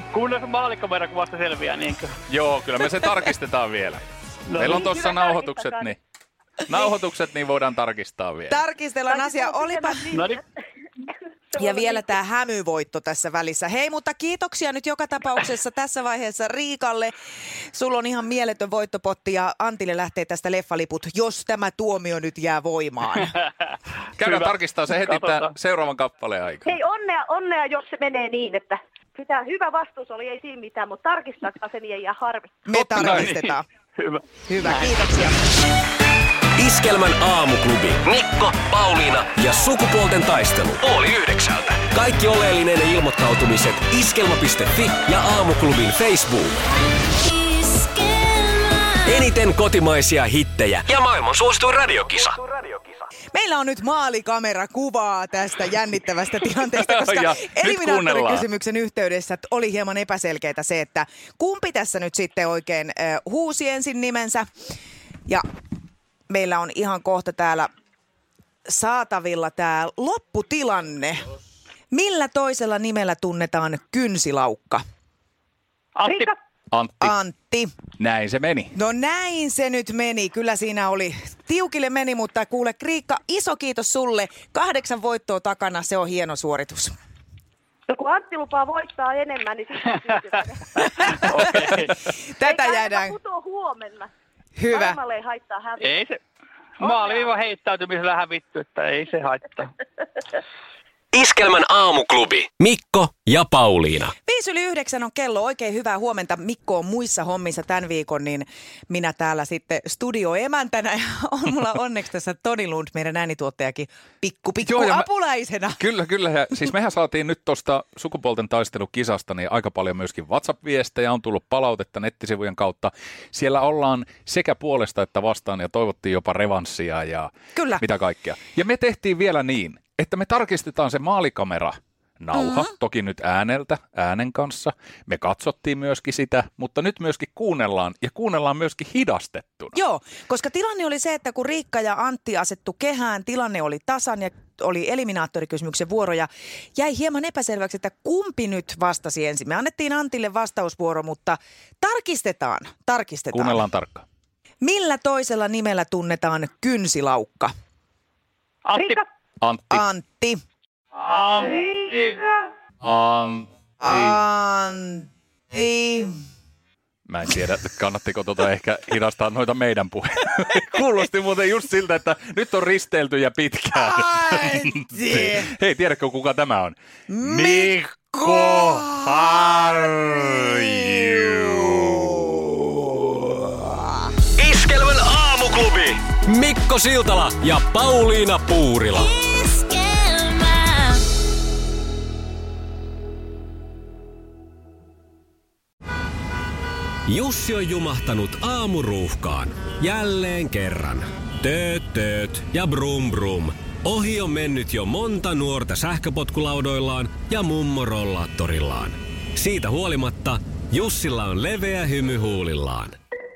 Kunnes maalikamera kuvasta selviää, niinkö? Joo, kyllä me se tarkistetaan vielä. No Meillä on niin, tuossa kyllä nauhoitukset, tarkistetaan. niin nauhoitukset, niin voidaan tarkistaa vielä. Tarkistellaan asia. Olipa... No niin, Ja niin, vielä tämä hämyvoitto tässä välissä. Hei, mutta kiitoksia nyt joka tapauksessa tässä vaiheessa Riikalle. Sulla on ihan mieletön voittopotti ja Antille lähtee tästä leffaliput, jos tämä tuomio nyt jää voimaan. Käydään Hyvä. tarkistaa se heti tämän Katsotaan. seuraavan kappaleen aikana. Hei, onnea, onnea, jos se menee niin, että pitää, hyvä vastuus oli, ei siinä mitään, mutta tarkistakaa se, niin ei jää harmi. Me Totta kai. tarkistetaan. hyvä. Hyvä, kiitoksia. Iskelmän aamuklubi. Mikko, Pauliina ja sukupuolten taistelu. Oli yhdeksältä. Kaikki oleellinen ilmoittautumiset iskelma.fi ja aamuklubin Facebook. Eniten kotimaisia hittejä ja maailman suosituin radiokisa. Meillä on nyt maalikamera kuvaa tästä jännittävästä tilanteesta, Ja koska nyt kuunnellaan. eliminaattorikysymyksen yhteydessä t- oli hieman epäselkeää se, että kumpi tässä nyt sitten oikein äh, huusi ensin nimensä. Ja meillä on ihan kohta täällä saatavilla tämä lopputilanne. Millä toisella nimellä tunnetaan kynsilaukka? Antti, Riikka, Antti, Antti. näin se meni. No näin se nyt meni. Kyllä siinä oli. Tiukille meni, mutta kuule Kriikka, iso kiitos sulle. Kahdeksan voittoa takana, se on hieno suoritus. no kun Antti lupaa voittaa enemmän, niin sitten tyytyväinen. okei. Tätä Eikä jäädään. ainakaan putoa huomenna. Hyvä. Varmalle ei haittaa häviä. Ei se. Maaliviiva heittäytymisellä hävitty, että ei se haittaa. Iskelmän aamuklubi. Mikko ja Pauliina. Viisi yli yhdeksän on kello. Oikein hyvää huomenta. Mikko on muissa hommissa tämän viikon, niin minä täällä sitten studioemäntänä. Ja on mulla onneksi tässä Toni Lund, meidän äänituottajakin, pikku pikku Joo, ja mä- apulaisena. Kyllä, kyllä. Ja Siis mehän saatiin nyt tuosta sukupuolten taistelukisasta niin aika paljon myöskin WhatsApp-viestejä, on tullut palautetta nettisivujen kautta. Siellä ollaan sekä puolesta että vastaan ja toivottiin jopa revanssia ja Kyllä. mitä kaikkea. Ja me tehtiin vielä niin, että me tarkistetaan se maalikamera nauha, mm-hmm. toki nyt ääneltä, äänen kanssa. Me katsottiin myöskin sitä, mutta nyt myöskin kuunnellaan ja kuunnellaan myöskin hidastettuna. Joo, koska tilanne oli se, että kun Riikka ja Antti asettu kehään, tilanne oli tasan ja oli eliminaattorikysymyksen vuoro ja jäi hieman epäselväksi, että kumpi nyt vastasi ensin. Me annettiin Antille vastausvuoro, mutta tarkistetaan, tarkistetaan. Kuunnellaan tarkkaan. Millä toisella nimellä tunnetaan kynsilaukka? Antti, Riikka, Antti. Antti. Antti, Antti. Antti. Mä en tiedä, kannattiko tota ehkä hidastaa noita meidän puheita. Kuulosti muuten just siltä, että nyt on risteilty ja pitkään. Niin. Antti. Hei, tiedätkö kuka tämä on? Mikko Iskelmän aamuklubi. Mikko Siltala ja Pauliina Puurila. Esquema. Jussi on jumahtanut aamuruuhkaan. Jälleen kerran. Tööt, tööt ja brum brum. Ohi on mennyt jo monta nuorta sähköpotkulaudoillaan ja mummorollaattorillaan. Siitä huolimatta Jussilla on leveä hymy huulillaan.